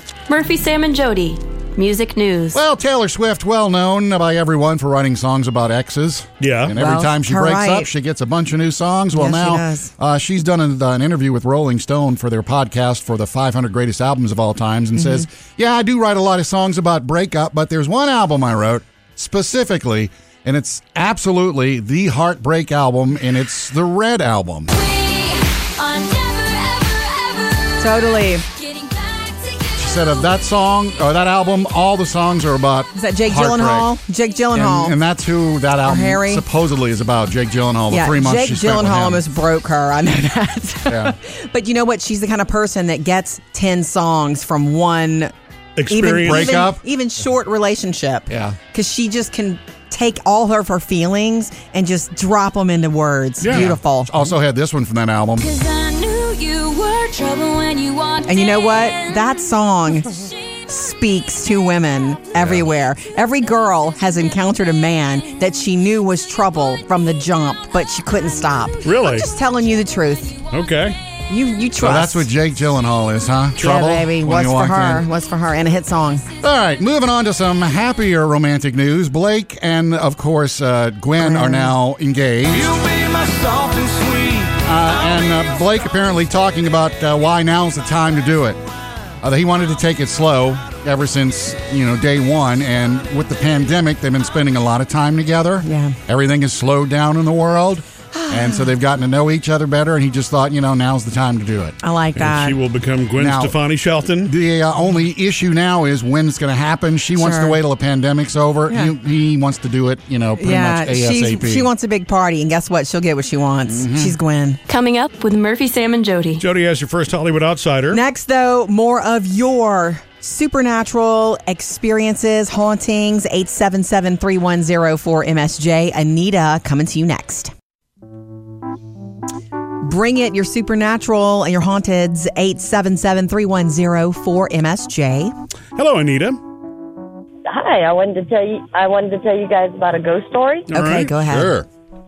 Murphy, Sam, and Jody. Music news. Well, Taylor Swift, well known by everyone for writing songs about exes. Yeah. And every Well, time she her breaks right. up, she gets a bunch of new songs. Well, Yes, she now does. Uh, she's done an, an interview with Rolling Stone for their podcast for the 500 greatest albums of all times Mm-hmm. and says, Yeah, I do write a lot of songs about breakup, but there's one album I wrote specifically, and it's absolutely the heartbreak album, and it's the Red Album. Totally. She said, Of that song or that album, all the songs are about. Is that Jake heartbreak. Gyllenhaal? Jake Gyllenhaal. And, and that's who that album Harry. supposedly is about. Jake Gyllenhaal. The yeah, three months Jake she spent with Gyllenhaal him. almost broke her. I know that. Yeah. but you know what? She's the kind of person that gets ten songs from one Experience. even Breakup? even, even short relationship. Yeah. because she just can take all of her feelings and just drop them into words. Yeah. Beautiful. Also had this one from that album. And you know what? That song speaks to women everywhere. Every girl has encountered a man that she knew was trouble from the jump, but she couldn't stop. Really? I'm just telling you the truth. Okay. You you trust. So that's what Jake Gyllenhaal is, huh? yeah, Trouble. baby. when What's you for walk her? in. What's for her? And a hit song. All right, moving on to some happier romantic news. Blake and of course uh, Gwen are now engaged, uh, and uh, Blake apparently talking about uh, why now's the time to do it. Uh, he wanted to take it slow ever since you know day one, and with the pandemic, they've been spending a lot of time together. Yeah. everything is slowed down in the world, and so they've gotten to know each other better. And he just thought, you know, now's the time to do it. I like And that. she will become Gwen Now- Stefani Shelton. The uh, only issue now is when it's going to happen. She wants to Sure. wait till the pandemic's over. Yeah. He, he wants to do it, you know, pretty yeah, much ASAP. she's, she wants a big party, and guess what? She'll get what she wants. Mm-hmm. She's Gwen. Coming up with Murphy, Sam, and Jody. Jody has your first Hollywood outsider. Next, though, more of your supernatural experiences, hauntings, 877 msj Anita, coming to you next. Bring it, your supernatural and your haunteds, 877 msj Hello, Anita. Hi, I wanted to tell you. I wanted to tell you guys about a ghost story. All Okay, right. go ahead. Sure.